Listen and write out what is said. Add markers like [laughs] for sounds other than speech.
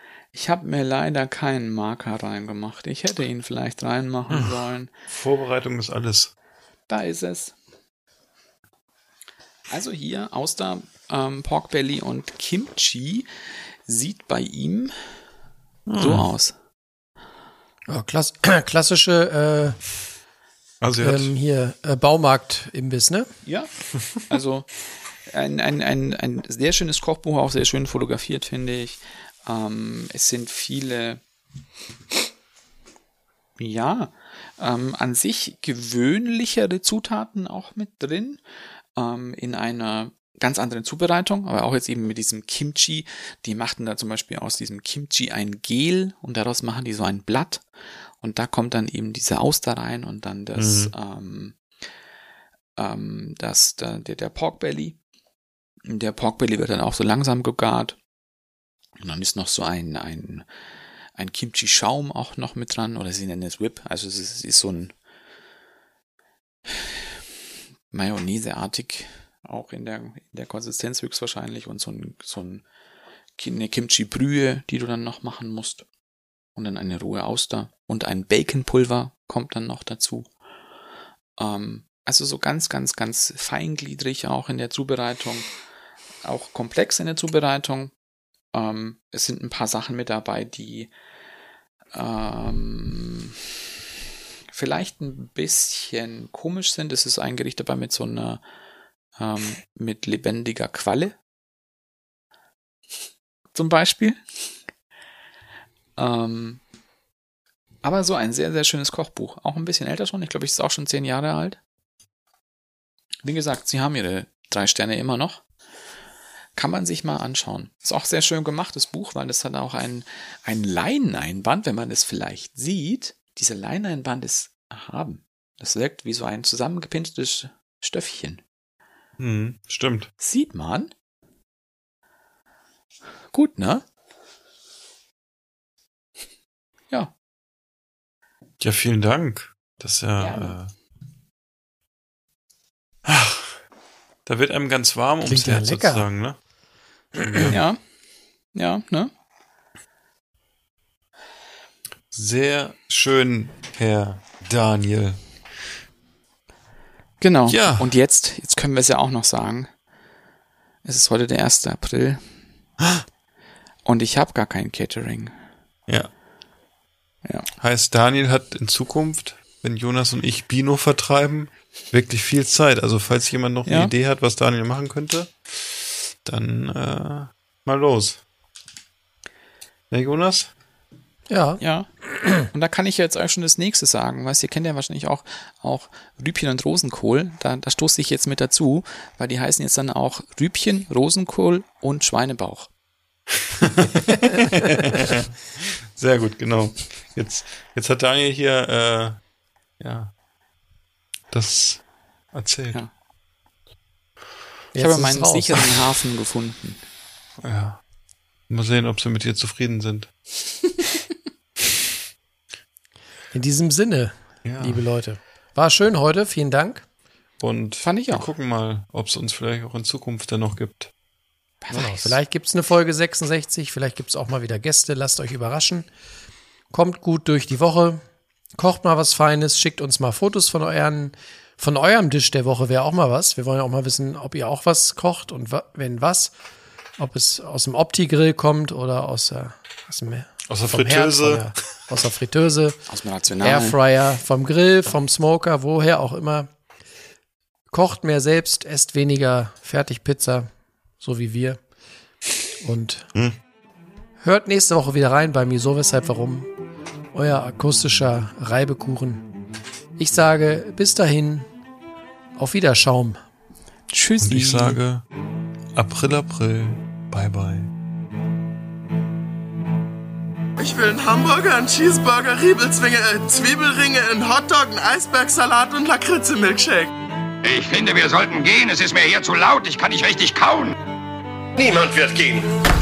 ich habe mir leider keinen Marker reingemacht. Ich hätte ihn vielleicht reinmachen Hm. sollen. Vorbereitung ist alles. Da ist es. Also hier Auster, ähm, Pork Belly und Kimchi sieht bei ihm so Hm. aus. Ja, klass [clears throat] klassische Also äh, hat, ähm, hier äh, Baumarkt-Imbiss, ne? Ja, also ein, ein, ein, ein sehr schönes Kochbuch, auch sehr schön fotografiert, finde ich. Ähm, es sind viele, ja, ähm, an sich gewöhnlichere Zutaten auch mit drin, ähm, in einer ganz anderen Zubereitung, aber auch jetzt eben mit diesem Kimchi. Die machten da zum Beispiel aus diesem Kimchi ein Gel und daraus machen die so ein Blatt und da kommt dann eben diese Auster rein und dann das, Mhm. ähm, ähm, das, der, der der Pork Belly. Der Pork Belly wird dann auch so langsam gegart. Und dann ist noch so ein, ein, ein Kimchi-Schaum auch noch mit dran, oder sie nennen es Whip. Also es ist, es ist so ein Mayonnaise-artig, auch in der, in der Konsistenz höchstwahrscheinlich und so ein, so ein eine Kimchi-Brühe, die du dann noch machen musst. Und dann eine rohe Auster und ein Baconpulver kommt dann noch dazu. Ähm, also so ganz, ganz, ganz feingliedrig auch in der Zubereitung, auch komplex in der Zubereitung. Ähm, es sind ein paar Sachen mit dabei, die ähm, vielleicht ein bisschen komisch sind. Es ist ein Gericht dabei mit so einer ähm, mit lebendiger Qualle. Zum Beispiel. Ähm, aber so ein sehr, sehr schönes Kochbuch. Auch ein bisschen älter schon. Ich glaube, ich ist auch schon zehn Jahre alt. Wie gesagt, sie haben ihre drei Sterne immer noch. Kann man sich mal anschauen. Ist auch sehr schön gemachtes Buch, weil das hat auch ein, ein Leineneinband, wenn man es vielleicht sieht. Dieser Leineneinband ist erhaben. Das wirkt wie so ein zusammengepinseltes Stöffchen. Hm, stimmt. Sieht man? Gut, ne? Ja. Ja, vielen Dank. Das ist ja. Äh, ach, da wird einem ganz warm ums Klingt ja Herz lecker. sozusagen, ne? Ja. Ja, ne? Sehr schön, Herr Daniel. Genau. Ja. Und jetzt, jetzt können wir es ja auch noch sagen. Es ist heute der 1. April. Und ich habe gar kein Catering. Ja. Ja. Heißt, Daniel hat in Zukunft, wenn Jonas und ich Bino vertreiben, wirklich viel Zeit. Also falls jemand noch Ja. eine Idee hat, was Daniel machen könnte, dann äh, mal los. Ja, Jonas? Ja. Ja. Und da kann ich jetzt euch schon das nächste sagen, weißt ihr kennt ja wahrscheinlich auch, auch Rübchen und Rosenkohl. Da, da stoße ich jetzt mit dazu, weil die heißen jetzt dann auch Rübchen, Rosenkohl und Schweinebauch. [laughs] Sehr gut, genau. Jetzt, jetzt hat Daniel hier äh, ja das erzählt. Ja. Jetzt Ich habe meinen raus. sicheren Hafen gefunden. Ja. Mal sehen, ob sie mit dir zufrieden sind. [laughs] In diesem Sinne, Ja. liebe Leute. War schön heute, vielen Dank. Und Fand ich wir auch. gucken mal, ob es uns vielleicht auch in Zukunft dann noch gibt. Wer Genau, vielleicht gibt es eine Folge 66, vielleicht gibt es auch mal wieder Gäste, lasst euch überraschen. Kommt gut durch die Woche, kocht mal was Feines, schickt uns mal Fotos von euren, von eurem Tisch der Woche wäre auch mal was. Wir wollen ja auch mal wissen, ob ihr auch was kocht und wa wenn was. Ob es aus dem Opti-Grill kommt oder aus der, aus dem, Aus der Herd, Fritteuse. der, aus der Fritteuse, [laughs] Aus dem Rational. Airfryer, vom Grill, vom Smoker, woher auch immer. Kocht mehr selbst, esst weniger Fertigpizza, so wie wir. Und hört nächste Woche wieder rein bei Wieso, Weshalb, Warum. Euer akustischer Reibekuchen. Ich sage bis dahin, auf Wiederschaum. Tschüssi. Und ich sage April, April, bye bye. Ich will einen Hamburger, einen Cheeseburger, Riebelzwinge, äh, Zwiebelringe, einen Hotdog, einen Eisbergsalat und Lakritze-Milkshake. Ich finde, wir sollten gehen. Es ist mir hier zu laut. Ich kann nicht richtig kauen. Niemand wird gehen.